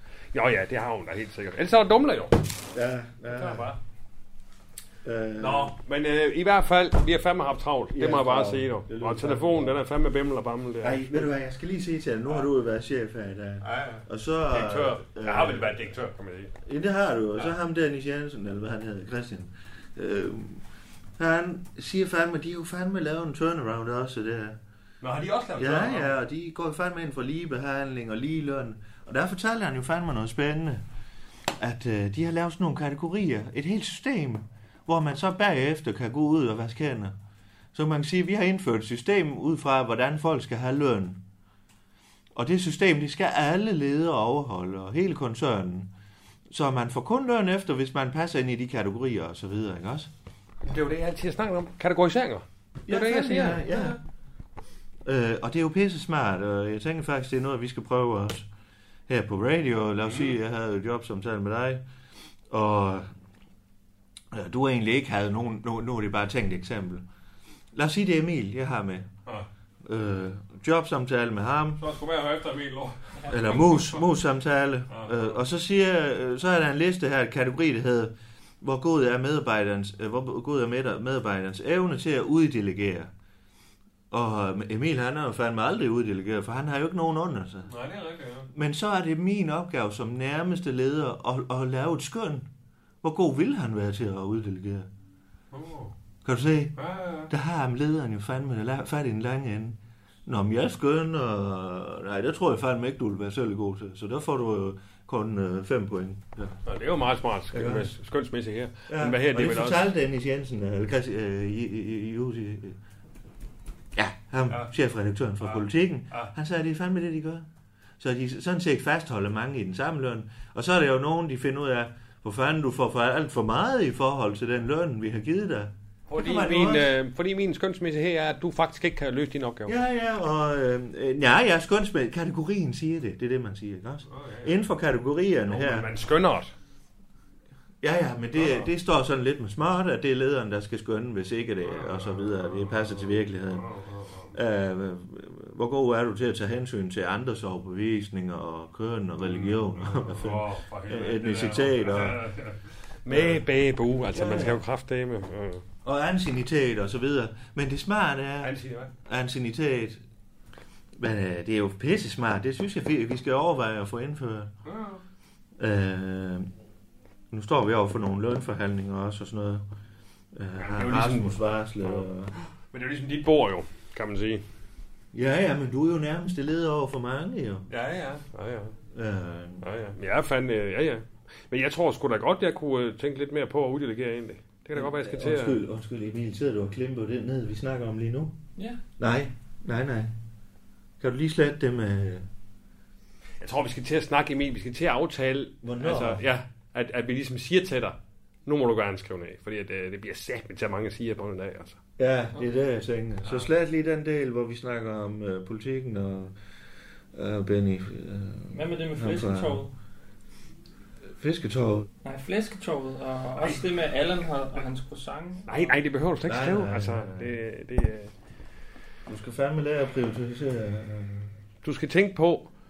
Jo, ja, det har hun da helt sikkert. Ellers er der dumler jo. Ja, Det er bare. Øh, Nå, men øh, i hvert fald, vi har fandme haft travlt. Det Ja, må jeg bare sige. Det lyder Og telefonen, den er fandme bimmel og bammel der. Nej, ved du hvad, jeg skal lige sige til dig, nu har du jo været chef her i dag. Ja, ja. Og så... Direktør. øh, Jeg har vel været direktør, kan man sige. Ja, det har du. Og så ham Dennis Jensen, eller hvad han hedder, Christian. Øh, han siger fandme, de har jo fandme lavet en turnaround også, det her. Nå, har de også lavet Ja, turnaround? ja, og de går jo fandme ind for lige behandling og lige løn. Og der fortalte han jo fandme noget spændende. At øh, de har lavet sådan nogle kategorier. Et helt system, hvor man så bagefter kan gå ud og vaske hænder. Så man kan sige, at vi har indført et system ud fra, hvordan folk skal have løn. Og det system, det skal alle ledere overholde, og hele koncernen. Så man får kun løn efter, hvis man passer ind i de kategorier og så videre, ikke også? Det er jo det, jeg altid har snakket om. Kategoriseringer. Det er jo det, jeg siger. Ja, ja. Øh, og det er jo pisse smart, og jeg tænker faktisk, det er noget, vi skal prøve også her på radio. Lad os sige, jeg havde et jobsamtale med dig, og du egentlig ikke havde nogen, nu, nu er det bare et tænkt eksempel. Lad os sige, det er Emil, jeg har med. Øh, jobsamtale med ham, Så skulle være efter Emil eller mus, mus samtale. Øh, og så siger, øh, så er der en liste her, et kategori, der hedder, hvor god er medarbejderens, øh, hvor god er med- medarbejderens evne til at uddelegere. Og Emil, han er jo fandme aldrig uddelegeret, for han har jo ikke nogen under sig. Nej, det er rigtigt, ja. Men så er det min opgave som nærmeste leder at, at lave et skøn. Hvor god vil han være til at uddelegere? Oh. Kan du se? Ja, ja, ja. Der har ham lederen jo fandme fat i en lang ende. Nå, men jeg skøn, og... Nej, det tror jeg fandme ikke, du vil være særlig god til. Så der får du jo kun 5 point. Ja. Nå, det er jo meget smart, Ja. skøn- skønsmæssigt her. Ja, Men hvad her, og det det er også... fortalte Dennis Jensen, øh, eller Chris, øh, i, i, i, i, ja, ham, Ja. ja. chefredaktøren for Ja. ja. politikken, Ja. ja. han sagde, det er fandme det, de gør. Så de sådan set fastholder mange i den samme løn. Og så er der jo nogen, de finder ud af, hvor fanden du får for alt for meget i forhold til den løn, vi har givet dig. Fordi Det jo min, også. øh, fordi min skønsmæssige her er, at du faktisk ikke kan løse din opgave. Ja, ja, og øh, øh, ja, ja, skønsmænd, kategorien siger det. Det er det, man siger, ikke også? Inden for kategorierne Nå, her... men man skønner os. Ja, ja, men det, det står sådan lidt med smart, at det er lederen, der skal skønne, hvis ikke det, og så videre. Det passer til virkeligheden. Uh, hvor god er du til at tage hensyn til andres overbevisninger og køn og religion og for helvede, etnicitet og, Med bag bu, altså man skal jo kraftedeme. med. og ansignitet og så videre. Men det smarte er... Ansignitet hvad? Ansignitet. Men uh, det er jo pisse smart. Det synes jeg, vi skal overveje at få indført. Uh, nu står vi over for nogle lønforhandlinger også og sådan noget. Uh, har jo ligesom- Rasmus varslet og... Men det er jo ligesom dit bord jo, kan man sige. Ja, ja, men du er jo nærmest leder over for mange, jo. Ja, ja. Ja, ja. Øh, Ja, ja. Men jeg er fandme, ja, ja. Men jeg tror sgu da godt, jeg kunne øh, tænke lidt mere på at uddelegere egentlig. Det kan da godt være, jeg skal til at... undskyld, undskyld Emil, sidder du og klimper den ned, vi snakker om lige nu? Ja. Nej, nej, nej. Kan du lige slette det med... Jeg tror, vi skal til at snakke, Emil. Vi skal til at aftale... Hvornår? Altså, ja, at, at vi ligesom siger til dig, nu må du gerne skrive ned, fordi at, øh, det bliver sæt med til mange at sige på en dag, altså. Ja, det er det, jeg tænker. Så slet lige den del, hvor vi snakker om uh, politikken og uh, Benny. Uh, Hvad med det med flæsketoget? Fisketoget. Nej, flæsketoget, og også det med Allan og, og hans croissant. Nej, nej, det behøver du slet ikke Nej, skrive. nej, Altså, nej. det, det, øh, Du skal fandme lære at prioritere. øh, du skal tænke på,